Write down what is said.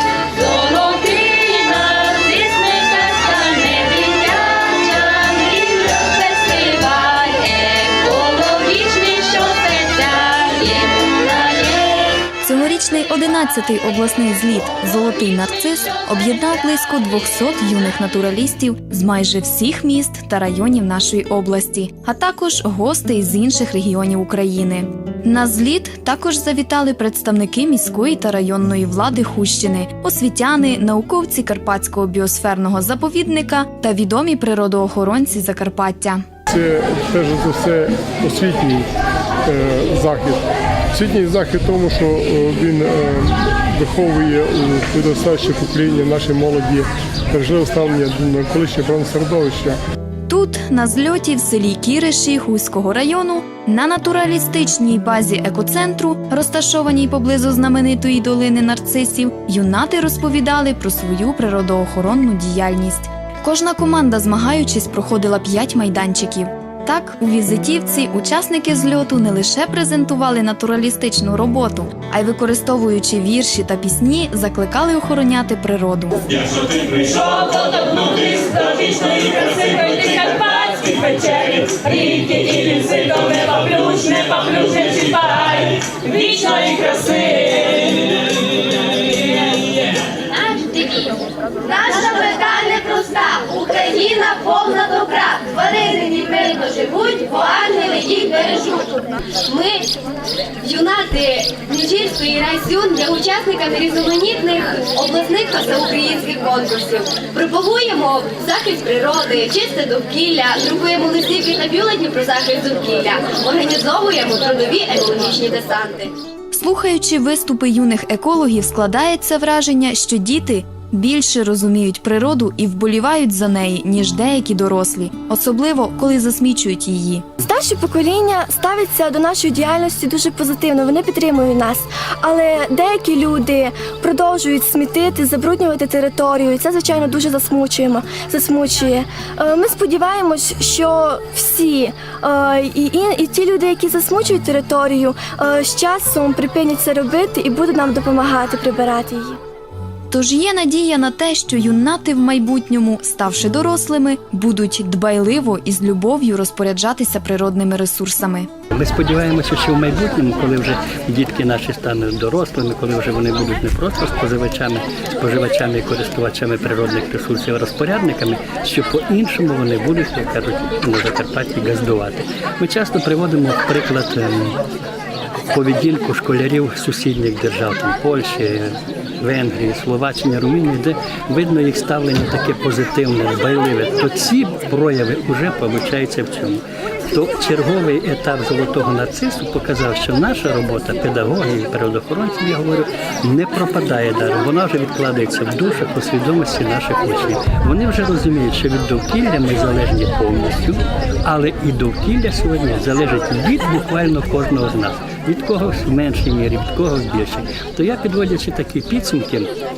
11-й обласний зліт Золотий нарцис об'єднав близько 200 юних натуралістів з майже всіх міст та районів нашої області, а також гостей з інших регіонів України. На зліт також завітали представники міської та районної влади Хущини, освітяни, науковці Карпатського біосферного заповідника та відомі природоохоронці Закарпаття. Це перш за все освітній е, захід. Освітній захід тому, що е, він е, виховує у підростаюче покоління нашої молоді бережливе ставлення до навколишнього природного. Тут, на зльоті в селі Кіриші Хуського району, на натуралістичній базі екоцентру, розташованій поблизу знаменитої долини нарцисів, юнати розповідали про свою природоохоронну діяльність. Кожна команда, змагаючись, проходила п'ять майданчиків. Так, у візитівці учасники зльоту не лише презентували натуралістичну роботу, а й використовуючи вірші та пісні, закликали охороняти природу. Якщо ти прийшов до вічної краси, пройди карпатські печері, ріки і ліси, до неба плюч, не паплюч, не чіпай вічної краси. Україна повна добра. Тварини мирно живуть, бо ангели їх бережуть. Ми, юнати Ніжівської райсюн, є учасниками різноманітних обласних та всеукраїнських конкурсів. Пропагуємо захист природи, чисте довкілля, друкуємо листівки та бюлетні про захист довкілля, організовуємо трудові екологічні десанти. Слухаючи виступи юних екологів, складається враження, що діти більше розуміють природу і вболівають за неї, ніж деякі дорослі, особливо коли засмічують її. Старші покоління ставляться до нашої діяльності дуже позитивно. Вони підтримують нас. Але деякі люди продовжують смітити, забруднювати територію. І це звичайно дуже засмучуємо. Засмучує. Е, Ми сподіваємось, що всі е, і, і, і ті люди, які засмучують територію, е, з часом припинять це робити і будуть нам допомагати прибирати її. Тож є надія на те, що юнати в майбутньому, ставши дорослими, будуть дбайливо і з любов'ю розпоряджатися природними ресурсами. Ми сподіваємося, що в майбутньому, коли вже дітки наші стануть дорослими, коли вже вони будуть не просто споживачами, споживачами і користувачами природних ресурсів, розпорядниками, що по-іншому вони будуть, як кажуть, на Закарпатті газдувати. Ми часто приводимо приклад ем, поведінку школярів сусідніх держав, там Польщі, Венгрії, Словаччини, Румунії, де видно їх ставлення таке позитивне, дбайливе, то ці прояви вже помічаються в цьому. То черговий етап золотого нарцису показав, що наша робота педагогів і природоохоронців, я говорю, не пропадає даром. Вона вже відкладається в душах у свідомості наших учнів. Вони вже розуміють, що від довкілля ми залежні повністю, але і довкілля сьогодні залежить від буквально кожного з нас. Від когось в меншій мірі, від когось більше. То я, підводячи такі підсумки,